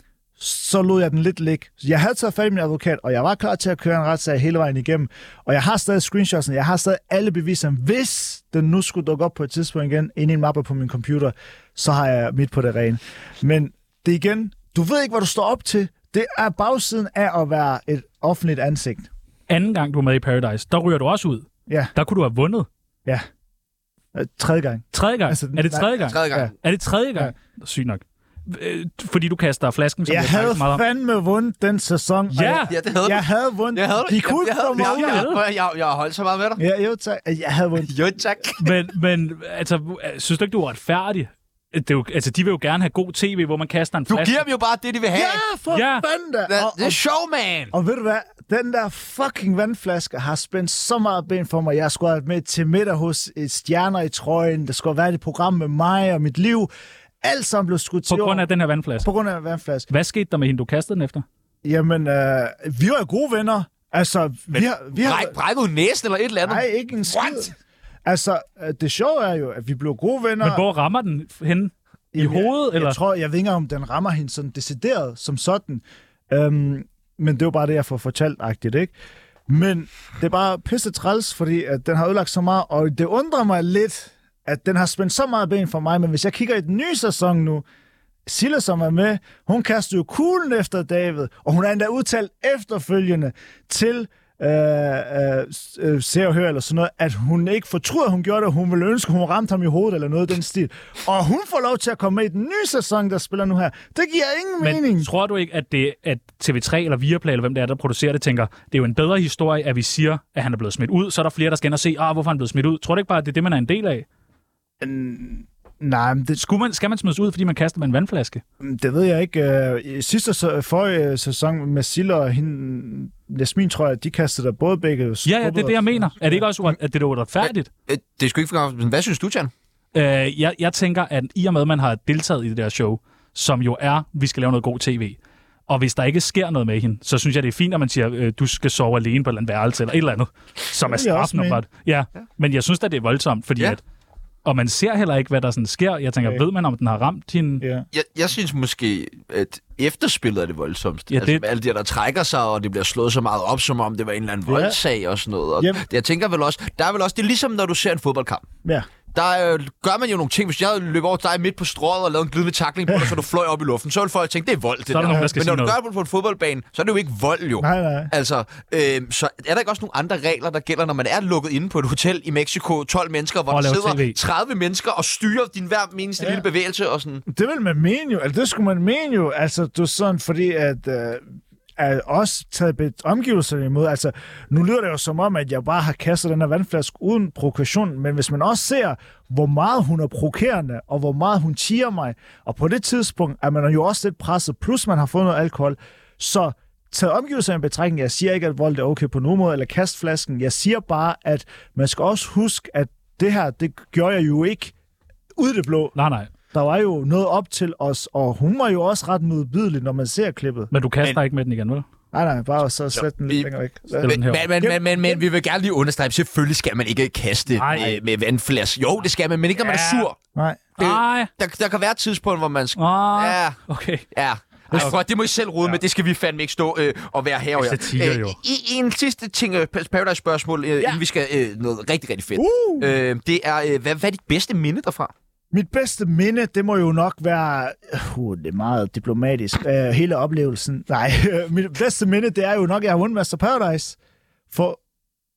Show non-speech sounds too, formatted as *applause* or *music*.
så lod jeg den lidt ligge. Jeg havde taget fat i min advokat, og jeg var klar til at køre en retssag hele vejen igennem. Og jeg har stadig screenshotsene, jeg har stadig alle beviserne. Hvis den nu skulle dukke op på et tidspunkt igen, inde i en mappe på min computer, så har jeg mit på det rene. Men det er igen, du ved ikke, hvad du står op til. Det er bagsiden af at være et offentligt ansigt. Anden gang, du var med i Paradise, der ryger du også ud. Ja, Der kunne du have vundet. ja. Øh, Tredje gang. Tredje gang. Altså, er det tredje gang? Tredje gang. Ja. Er det tredje gang? Sygt nok. Øh, Fordi du kaster flasken, som Jeg vi har havde snakket meget om. fandme vundet den sæson. og Ja! jeg- Ja, det havde Jeg du. havde vundet. Jeg havde De kunne jeg, ikke få mig jeg, ud. jeg, jeg, jeg, jeg holdt så meget med dig. Ja, jo tak. Jeg havde vundet. Jo, tak. Men, men altså, synes du ikke, du er retfærdig? Det er jo, altså, de vil jo gerne have god tv, hvor man kaster en Du flaske. giver dem jo bare det, de vil have. Ja, for Ja. ja. fanden da. Hva- Og, Det er show, man. og ved du hvad? Den der fucking vandflaske har spændt så meget ben for mig. Jeg skulle have været med til middag hos et stjerner i trøjen. Der skulle have været et program med mig og mit liv. Alt sammen blev skudt På til grund af jorden. den her vandflaske. på grund af vandflasken. Hvad skete der med hende, du kastede den efter? Jamen, øh, vi var jo gode venner. Altså, vi har... Vi har Bræk, brækket hun næsen eller et eller andet? nej, ikke en skid. What? Altså, øh, det sjove er jo, at vi blev gode venner. Men hvor rammer den henne? I Jamen, hovedet, jeg, eller? Jeg tror, jeg ved ikke, om den rammer hende sådan decideret som sådan. Øhm, men det er jo bare det, jeg får fortalt-agtigt, ikke? Men det er bare pisse træls, fordi at den har ødelagt så meget, og det undrer mig lidt, at den har spændt så meget ben for mig, men hvis jeg kigger i den nye sæson nu, Silla, som er med, hun kaster jo kuglen efter David, og hun er endda udtalt efterfølgende til øh, øh, s- øh, Se og Hør eller sådan noget, at hun ikke fortryder, hun gjorde det, hun ville ønske, hun ramte ham i hovedet eller noget af den stil. Og hun får lov til at komme med i den nye sæson, der spiller nu her. Det giver ingen Men mening. tror du ikke, at, det, at TV3 eller Viaplay, eller hvem det er, der producerer det, tænker, det er jo en bedre historie, at vi siger, at han er blevet smidt ud, så er der flere, der skal ind og se, ah, hvorfor er han blevet smidt ud. Tror du ikke bare, at det er det, man er en del af? Nej, men det, Skulle man, skal man smides ud, fordi man kaster med en vandflaske? Det ved jeg ikke. Øh, i Sidste sæ- forrige sæson med Silla og hende, Jasmin, tror jeg, de kastede der både begge Ja, ja, det er det, jeg mener. Er det ikke også uret- at det er uretfærdigt? Øh, Det er sgu ikke forklaret. Men Hvad synes du, Jan? Øh, jeg, jeg tænker, at i og med, at man har deltaget i det der show, som jo er, vi skal lave noget god tv, og hvis der ikke sker noget med hende, så synes jeg, det er fint, at man siger, øh, du skal sove alene på et eller andet værelse, eller et eller andet, som er Det vil jeg også straffen åbenbart. Ja, men jeg synes da, det er voldsomt, fordi Ja. ja. at, og man ser heller ikke, hvad der sådan sker. Jeg tænker, Nej. ved man, om den har ramt hende? Ja. Jeg, jeg synes måske, at efterspillet er det voldsomste. Ja, Ja, det... det- Altså, alle de, der trækker sig, og det bliver slået så meget op, som om det var en eller anden Ja. voldsag og sådan noget. Og Jamen. jeg tænker vel også, der er vel også, det er ligesom når du ser en fodboldkamp. Ja. Der øh, gør man jo nogle ting. Hvis jeg løb over dig midt på strået og lavede en glidende takling *laughs* på dig, så du fløj op i luften, så ville folk tænke, det er vold, det Så er der nogen, der skal Men sige når du noget. gør det på en fodboldbane, så er det jo ikke vold, jo. Nej, nej. Altså, øh, så er der ikke også nogle andre regler, der gælder, når man er lukket inde på et hotel i Mexico, 12 mennesker, hvor Og der laver sidder TV. 30 mennesker og styrer din hver eneste ja. lille bevægelse og sådan. Det vil man mene jo. Altså, det skulle man mene jo. Altså, du er sådan, fordi at... Øh, er også taget bet- omgivelserne imod. Altså, nu lyder det jo som om, at jeg bare har kastet den her vandflaske uden provokation, men hvis man også ser, hvor meget hun er provokerende, og hvor meget hun tiger mig, og på det tidspunkt er man jo også lidt presset, plus man har fået noget alkohol, så taget omgivelserne i betragtning, jeg siger ikke, at vold er okay på nogen måde, eller kastflasken, jeg siger bare, at man skal også huske, at det her, det gjorde jeg jo ikke ud i det blå. Nej, nej. Der var jo noget op til os, og hun var jo også ret modbydelig, når man ser klippet. Men du kaster men... ikke med den igen, vel? Nej, nej, bare så slet den vi- længere væk. Eller- Ja. den Men, men, her. men, men, men, men vi vil gerne lige understrege, at selvfølgelig skal man ikke kaste Nej. med, med vandflaske. Jo, det skal man, men ikke når man er Ja. sur. Nej. Det- Nej. Der, der kan være et tidspunkt, hvor man skal... Ah, Ja, okay. ja. Ej, prøv, at- det må I selv rode ja. med. Det skal vi fandme ikke stå øh, og være her og Satire, jo. I, I en sidste ting, øh, Pa- Paradise-spørgsmål, øh, ja. inden vi skal øh, noget rigtig, rigtig fedt. Uh! Øh, det er, øh, hvad, hvad er dit bedste minde derfra? Mit bedste minde, det må jo nok være... Uh, det er meget diplomatisk. Uh, hele oplevelsen. Nej, *laughs* mit bedste minde, det er jo nok, at jeg har vundet Master Paradise. For...